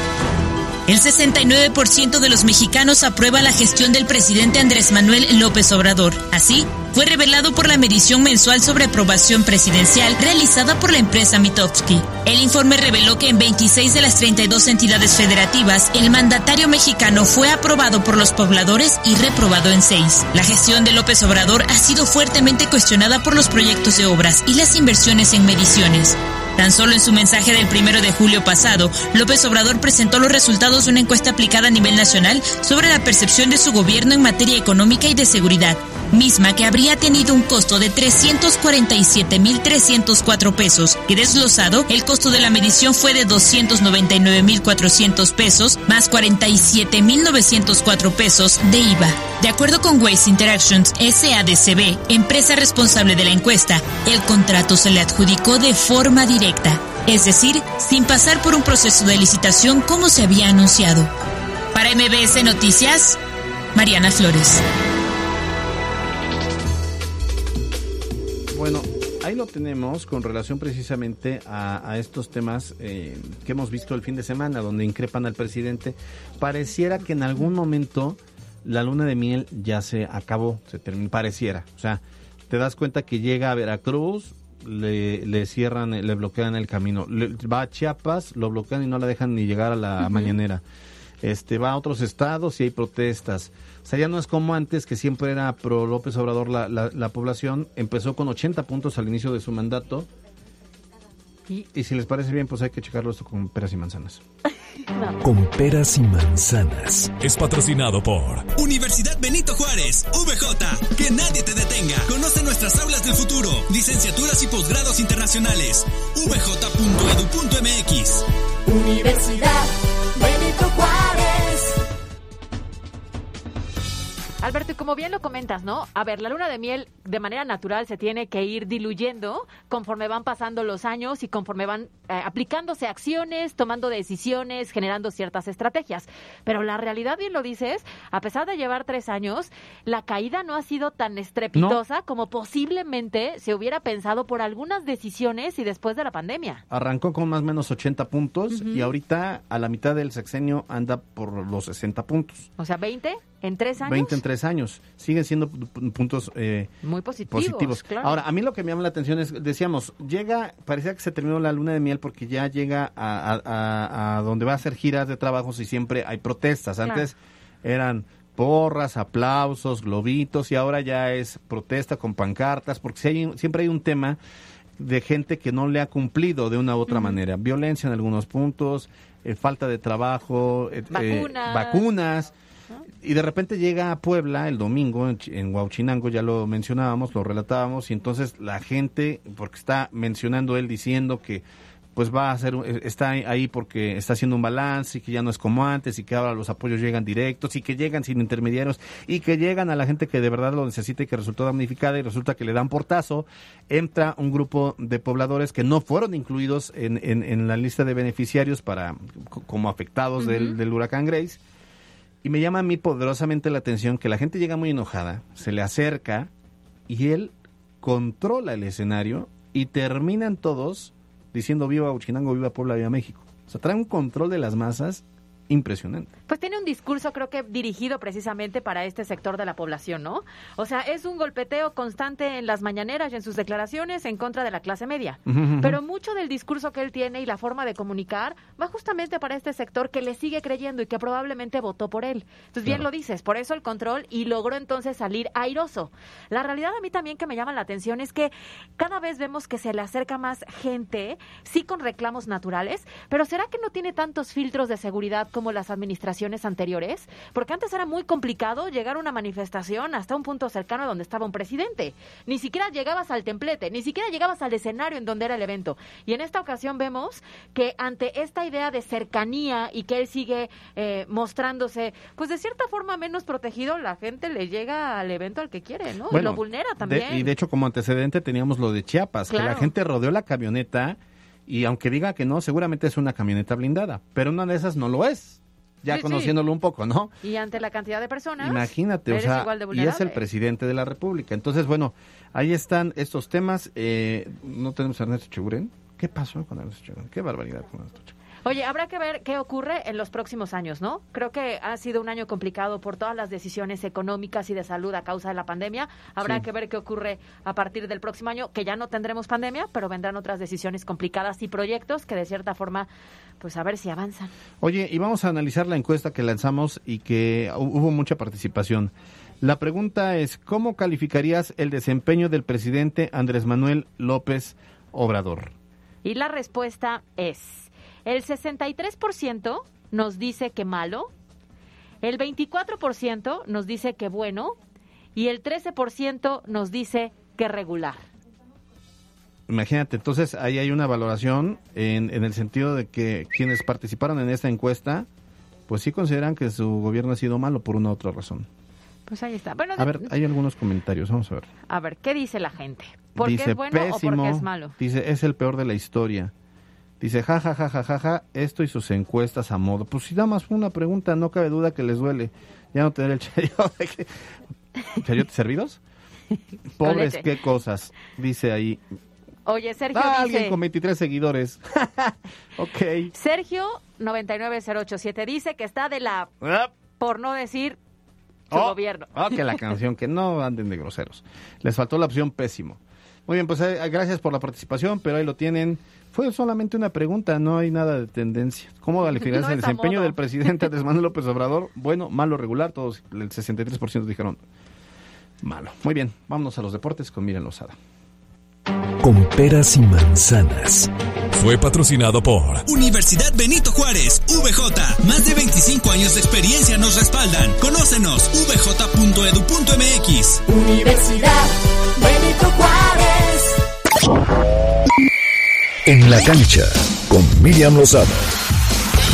El 69% de los mexicanos aprueba la gestión del presidente Andrés Manuel López Obrador. Así, fue revelado por la medición mensual sobre aprobación presidencial realizada por la empresa Mitofsky. El informe reveló que en 26 de las 32 entidades federativas, el mandatario mexicano fue aprobado por los pobladores y reprobado en 6. La gestión de López Obrador ha sido fuertemente cuestionada por los proyectos de obras y las inversiones en mediciones. Tan solo en su mensaje del primero de julio pasado, López Obrador presentó los resultados de una encuesta aplicada a nivel nacional sobre la percepción de su gobierno en materia económica y de seguridad, misma que habría tenido un costo de 347.304 pesos, que desglosado, el costo de la medición fue de 299.400 pesos, más 47.904 pesos de IVA. De acuerdo con Waste Interactions SADCB, empresa responsable de la encuesta, el contrato se le adjudicó de forma directa, es decir, sin pasar por un proceso de licitación como se había anunciado. Para MBS Noticias, Mariana Flores. Bueno, ahí lo tenemos con relación precisamente a, estos temas eh, que hemos visto el fin de semana, donde increpan al presidente. Pareciera que en algún momento la luna de miel ya se acabó, se terminó, pareciera. O sea, te das cuenta que llega a Veracruz, le, cierran, le bloquean el camino. va a Chiapas, lo bloquean y no la dejan ni llegar a la mañanera. Este, va a otros estados y hay protestas. O sea, ya no es como antes, que siempre era pro López Obrador la, la, población. Empezó con 80 puntos al inicio de su mandato. Y, y si les parece bien, pues hay que checarlo esto con peras y manzanas. Con peras y manzanas. Es patrocinado por Universidad Benito Juárez, VJ. Que nadie te detenga. Conoce nuestras aulas del futuro, licenciaturas y posgrados internacionales. vj.edu.mx. Universidad Benito Juárez. Alberto, y como bien lo comentas, ¿no? A ver, la luna de miel de manera natural se tiene que ir diluyendo conforme van pasando los años y conforme van eh, aplicándose acciones, tomando decisiones, generando ciertas estrategias. Pero la realidad, bien lo dices, a pesar de llevar tres años, la caída no ha sido tan estrepitosa como posiblemente se hubiera pensado por algunas decisiones y después de la pandemia. Arrancó con más o menos 80 puntos y ahorita a la mitad del sexenio anda por los 60 puntos. O sea, 20 en tres años. 20 en tres años. Siguen siendo puntos eh, muy positivos. Ahora, a mí lo que me llama la atención es, decíamos, llega, parecía que se terminó la luna de miel porque ya llega a, donde va a hacer giras de trabajos y siempre hay protestas. Antes eran porras, aplausos, globitos y ahora ya es protesta con pancartas porque siempre hay un tema de gente que no le ha cumplido de una u otra manera. Violencia en algunos puntos, eh, falta de trabajo, eh, vacunas. vacunas y de repente llega a Puebla el domingo en, en Huauchinango, ya lo mencionábamos, lo relatábamos, y entonces la gente, porque está mencionando él diciendo que pues va a hacer, está ahí porque está haciendo un balance y que ya no es como antes y que ahora los apoyos llegan directos y que llegan sin intermediarios y que llegan a la gente que de verdad lo necesita y que resultó damnificada y resulta que le dan portazo, entra un grupo de pobladores que no fueron incluidos en, en, la lista de beneficiarios para como afectados del, del huracán Grace y me llama a mí poderosamente la atención que la gente llega muy enojada, se le acerca y él controla el escenario y terminan todos diciendo viva Uchinango, viva Puebla, viva México. O sea, trae un control de las masas impresionante. Pues tiene un discurso, creo que dirigido precisamente para este sector de la población, ¿no? O sea, es un golpeteo constante en las mañaneras y en sus declaraciones en contra de la clase media. Pero mucho del discurso que él tiene y la forma de comunicar va justamente para este sector que le sigue creyendo y que probablemente votó por él. Entonces, bien lo dices, por eso el control y logró entonces salir airoso. La realidad a mí también que me llama la atención es que cada vez vemos que se le acerca más gente, sí con reclamos naturales, pero ¿será que no tiene tantos filtros de seguridad como las administraciones anteriores? Porque antes era muy complicado llegar a una manifestación hasta un punto cercano a donde estaba un presidente. Ni siquiera llegabas al templete, ni siquiera llegabas al escenario en donde era el evento. Y en esta ocasión vemos que ante esta idea de cercanía y que él sigue eh, mostrándose, pues de cierta forma menos protegido, la gente le llega al evento al que quiere, ¿no? y lo vulnera también. y de hecho, como antecedente teníamos lo de Chiapas, que la gente rodeó la camioneta y aunque diga que no, seguramente es una camioneta blindada, pero una de esas no lo es. Ya conociéndolo un poco, ¿no? Y ante la cantidad de personas. Imagínate, o sea, y es el presidente de la República. Entonces, bueno, ahí están estos temas. Eh, no tenemos a Ernesto Cheguren. ¿Qué pasó con Ernesto Cheguren? Qué barbaridad con Ernesto Cheguren. Oye, habrá que ver qué ocurre en los próximos años, ¿no? Creo que ha sido un año complicado por todas las decisiones económicas y de salud a causa de la pandemia. Habrá que ver qué ocurre a partir del próximo año, que ya no tendremos pandemia, pero vendrán otras decisiones complicadas y proyectos que de cierta forma, pues a ver si avanzan. Oye, y vamos a analizar la encuesta que lanzamos y que hubo mucha participación. La pregunta es, ¿cómo calificarías el desempeño del presidente Andrés Manuel López Obrador? Y la respuesta es el 63% nos dice que malo, el 24% nos dice que bueno y el 13% nos dice que regular. Imagínate, entonces ahí hay una valoración en, en el sentido de que quienes participaron en esta encuesta, pues sí consideran que su gobierno ha sido malo por una u otra razón. Pues ahí está. a ver, hay algunos comentarios, vamos a ver. A ver, ¿qué dice la gente? ¿Por qué es bueno o por qué es malo? Dice, es el peor de la historia. Dice, ja, ja, ja, ja, ja, ja, esto y sus encuestas a modo. Pues si da más una pregunta, no cabe duda que les duele. Ya no tener el chayote. ¿Chayotes servidos? Pobres, qué cosas. Dice ahí. Oye, Sergio Ah, dice... alguien con 23 seguidores. ok. Sergio 99087 dice que está de la... Por no decir su Oh, gobierno. oh, que la canción, que no anden de groseros. Les faltó la opción pésimo. Muy bien, pues eh, gracias por la participación, pero ahí lo tienen. Fue solamente una pregunta, no hay nada de tendencia. ¿Cómo calificarás No el desempeño modo. del presidente Andrés Manuel López Obrador? Bueno, malo, regular, todos, el 63% dijeron malo. Muy bien, vámonos a los deportes con Miren Lozada. Con peras y manzanas. Fue patrocinado por Universidad Benito Juárez, VJ. Más de 25 años de experiencia nos respaldan. Conócenos, vj.edu.mx. Universidad Benito Juárez. En la cancha con Miriam Lozada.